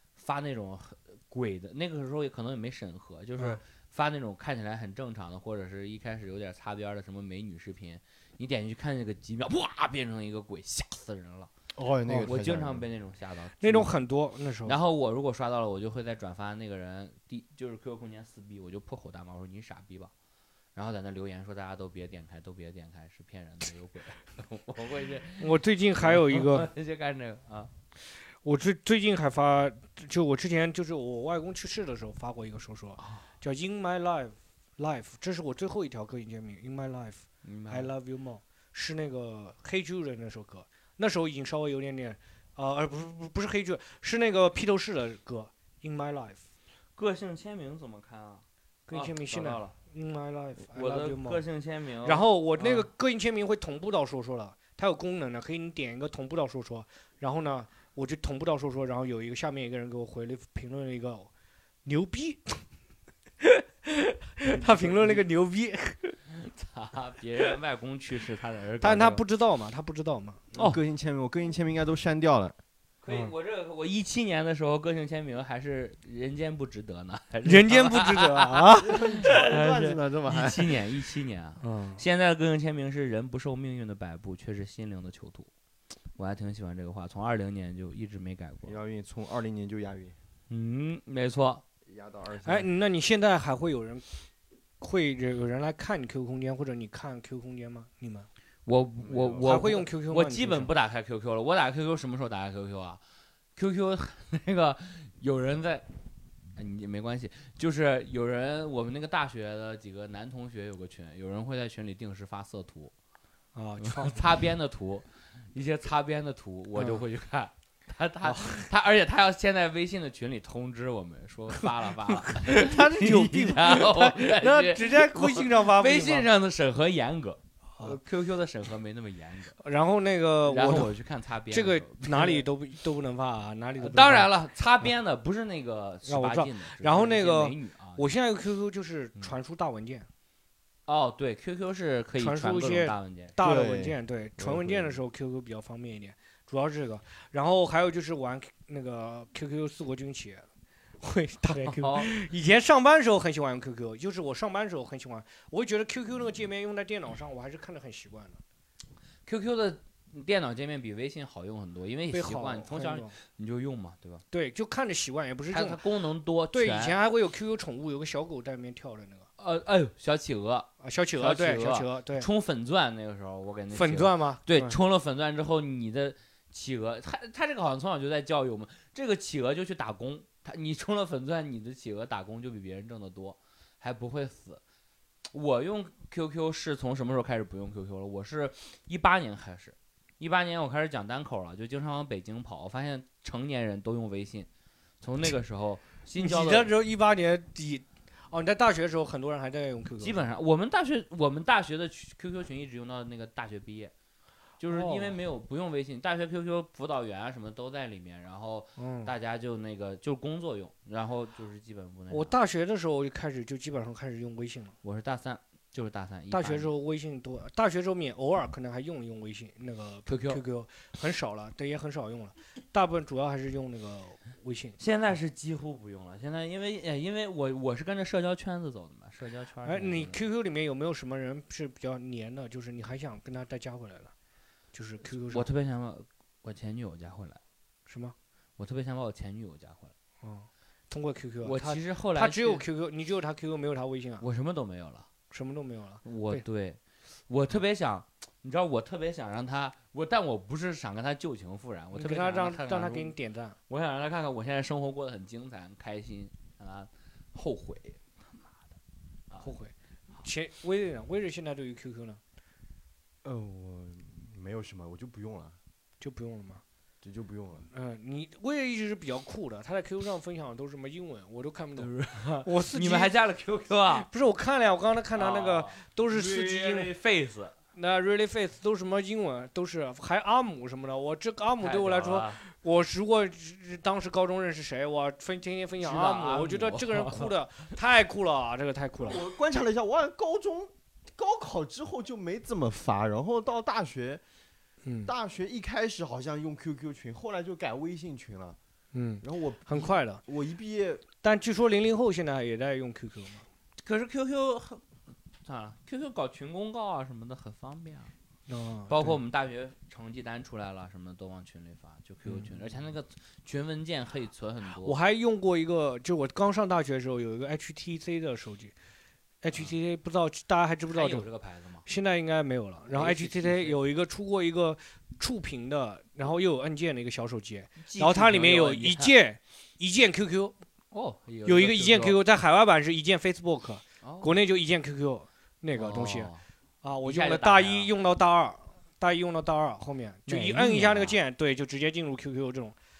发那种很鬼的，那个时候也可能也没审核，就是嗯发那种看起来很正常的，或者是一开始有点擦边儿的什么美女视频，你点进去看那个几秒，哇，变成一个鬼，吓死人了。哦，那个我太经吓人常了被那种吓到，那种巨。很多那时候。然后我如果刷到了，我就会再转发那个人第就是 QQ 空间撕逼，我就破口大骂，我说你傻逼吧，然后在那留言说大家都别点开，都别点开，是骗人的，有鬼。 我会去，我最近还有一 个，就干这个啊，我最最近还发，就我之前就是我外公去世的时候发过一个说说，啊叫《In My Life》，Life，这是我最后一条个性签名，《In My Life 明》白，I 了。 Love You More，是那个黑巨人那首歌，那时候已经稍微有点点，啊，呃，不是不是不是黑巨，是那个披头士的歌，《In My Life》，个性签名怎么看啊？个性签名啊现在找《到了 In My Life》，I 我 Love You 的 More 个。性签名。然后我那嗯个个性签名会同步到说说了，它有功能的，可以你点一个同步到说说，然后呢，我就同步到说说，然后有一个下面一个人给我回了评论了一个牛逼， 他评论了一个牛逼，嗯他别人外公去世，他在这儿搞这个，但他不知道嘛，他不知道嘛，哦个嗯性签名，我个性签名应该都删掉 了。可以。嗯我这我一七年的时候个性签名还是人间不值得呢，还是人间不值得 啊！段子呢，这么一还七年一七年啊。嗯，现在的个性签名是“人不受命运的摆布，却是心灵的囚徒”，我还挺喜欢这个话，从二零年就一直没改过。押韵，从二零年就押韵，嗯，没错，押到二哎，三。那你现在还会有人会有人来看你 QQ 空间或者你看 QQ 空间吗？你们我我没有我还会用 QQ 吗？我你基平本时不打开 QQ 了。我打 QQ 什么时候打开 QQ 啊？QQ 那个有人在，哎你没关系，就是有人我们那个大学的几个男同学有个群，有人会在群里定时发色图， 啊，操擦边的图，一些擦边的图，我嗯就哦会去看。他他 他，而且他要先在微信的群里通知我们说发了发了，，他是有病 然后我再那去直接微信上发不微行吗信上的审核严格啊呃，QQ 的审核没那么严格。然后那个然呃我后的我去看擦边的这时候，个 哪里 都不都不能发啊，哪里都呃不能当发然。了，擦边的不是那个十让我八知道禁的，只然后是一那些个美女啊，我现在用 QQ 就是嗯传输大文件，哦对，QQ 是可以传传输各一种些大文件，大的对文件对，传也文会件用的时候 QQ 比较方便一点，主要是这个。然后还有就是玩 Q- 那个 QQ 四国军企，会打开 QQ。好，以前上班时候很喜欢用 QQ，就是我上班时候很喜欢，我会觉得 QQ 那个界面用在电脑上，我还是看着很习惯的， QQ 的电脑界面比微信好用很多，因为会习好惯，从很小多你就用嘛，对吧？对，就看着习惯，也不是它这它种。功能多，对，全以前还会有 QQ 宠物，有个小狗在那边跳的那个呃哎呦小企鹅啊，小企小鹅，企对，鹅小企鹅，对，冲粉钻那个时候，我给那企粉鹅钻吗？对嗯冲了粉钻之后，你的企鹅，它它这个好像从小就在教育我们，这个企鹅就去打工，它你冲了粉钻，你的企鹅打工就比别人挣得多，还不会死。我用 QQ 是从什么时候开始不用 QQ 了？我是一八年开始，一八年我开始讲单口了，就经常往北京跑，我发现成年人都用微信，从那个时候新你交那的时候一八年底，哦，你在大学的时候，很多人还在用 QQ，基本上我们大学我们大学的群 QQ 群一直用到那个大学毕业，就是因为哦没有不用微信，大学 QQ 辅导员啊什么都在里面，然后嗯，大家就那个就是工作用，然后就是基本不那啥。我大学的时候就开始就基本上开始用微信了。我是大三，就是大三，大学时候候微信多，大学时候免偶尔可能还用一用微信，那个 QQ。 QQ 很少了，对，也很少用了，大部分主要还是用那个微信。现在是几乎不用了，现在因为哎因为我我是跟着社交圈子走的嘛，社交圈儿哎，什么你的 QQ 里面有没有什么人是比较黏的？就是你还想跟他再加回来的，就是 QQ 我上特别想把我前女友加回来，是吗？我特别想把我前女友加回来。嗯，通过 QQ，啊我他其实后来他只有是 QQ，你只有他 QQ，没有他微信啊，我什么都没有了。什么都没有了。我对对，我特别想，你知道，我特别想让他，我但我不是想跟他旧情复燃，我你特给别他想让他看让看他如给你，点赞，我想让他看看我现在生活过得很精彩、很开心，让他后悔，他妈的，啊后悔。前微瑞呢？微瑞现在对于 QQ 呢，呃，我没有什么，我就不用了，就不用了吗？这就不用了。嗯，你微瑞一直是比较酷的，他在 QQ 上分享的都是什么英文，我都看不懂。我四你 G 们还加了 QQ 啊？不是我看了呀，我刚才 看他那个啊都是四 G 英文， Really face，那 Really Face 都什么英文，都是还阿姆什么的。我这个阿姆太对我来屌说，了，我如果是当时高中认识谁，我分天天分享知道阿姆，阿我觉得姆 这个人酷的太酷了啊，这个太酷了。我观察了一下，我好像高中高考之后就没怎么发，然后到大学，嗯大学一开始好像用 QQ 群，后来就改微信群了。嗯，然后我很快的。我一毕业，但据说零零后现在也在用 QQ 嘛。可是 QQ 很啊，QQ 搞群公告啊什么的很方便啊。嗯，包括我对们大学成绩单出来了，什么都往群里发，就 QQ 嗯群，而且那个群文件可以存很多。我还用过一个，就我刚上大学的时候有一个 HTC 的手机，HTC 不知道大家还知不知道还这有个？这个牌子吗？现在应该没有了。然后 HTC HTC 有一个出过一个触屏的，然后又有按键的一个小手机，然后它里面有一键键一键 QQ，哦，有有一个一键 QQ，在海外版是一键 Facebook，哦国内就一键 QQ 那个东西哦啊。我一下用就了打大开了一用到大二，大一用到大二后面就哪一一摁一下那年个啊键，对，就直接进入 QQ 这种